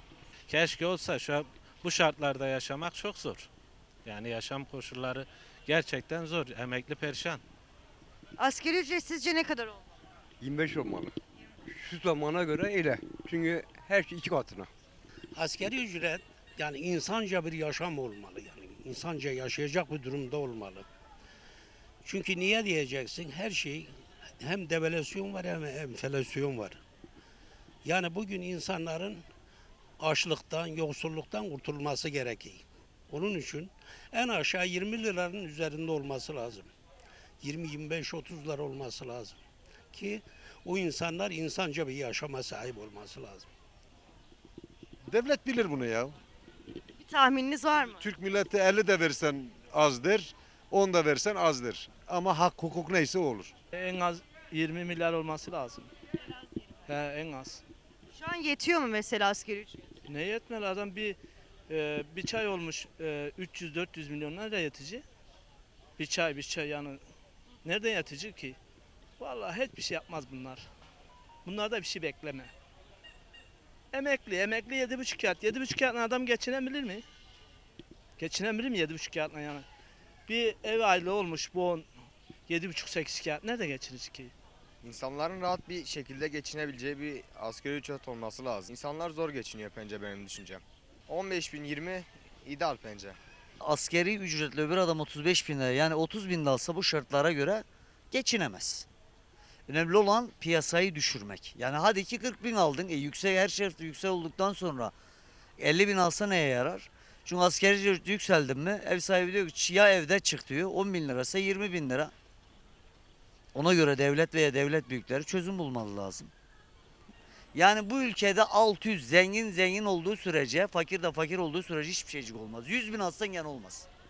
Keşke olsa şu an bu şartlarda yaşamak çok zor. Yani yaşam koşulları gerçekten zor. Emekli perişan. Asgari ücret sizce ne kadar olmalı? 25 olmalı. Şu zamana göre öyle. Çünkü her şey iki katına. Askeri ücret yani insanca bir yaşam olmalı yani insanca yaşayacak bir durumda olmalı. Çünkü niye diyeceksin her şey hem devalüasyon var hem enflasyon var. Yani bugün insanların açlıktan, yoksulluktan kurtulması gerekiyor. Onun için en aşağı 20 liranın üzerinde olması lazım. 20-25-30 lira olması lazım. Ki o insanlar insanca bir yaşama sahip olması lazım. Devlet bilir bunu ya. Bir tahmininiz var mı? Türk milleti 50 de versen azdır, 10 da versen azdır. Ama hak hukuk neyse o olur. En az 20 milyar olması lazım. He, en az. Şu an yetiyor mu mesela asgari ücret? Ne yetmeli adam bir e, bir çay olmuş e, 300-400 milyon nerede yetici? Bir çay bir çay yani nerede yetici ki? Vallahi hiçbir şey yapmaz bunlar. Bunlarda bir şey bekleme. Emekli, emekli yedi buçuk kağıt. Yedi buçuk kağıtla adam geçinebilir mi? Geçinebilir mi yedi buçuk kağıtla yani? Bir ev aylığı olmuş bu on yedi buçuk sekiz kağıt. Nerede geçirir ki? İnsanların rahat bir şekilde geçinebileceği bir asgari ücret olması lazım. İnsanlar zor geçiniyor bence benim düşüncem. 15 bin 20 ideal bence. Askeri ücretli bir adam 35 bin lira yani 30 bin alsa bu şartlara göre geçinemez. Önemli olan piyasayı düşürmek. Yani hadi ki 40 bin aldın. E yüksek her şey yüksek olduktan sonra 50 bin alsa neye yarar? Çünkü askeri ücret yükseldin mi ev sahibi diyor ki ya evde çık diyor 10 bin lirası 20 bin lira. Ona göre devlet veya devlet büyükleri çözüm bulmalı lazım. Yani bu ülkede 600 zengin zengin olduğu sürece, fakir de fakir olduğu sürece hiçbir şeycik olmaz. 100 bin alsan gene olmaz.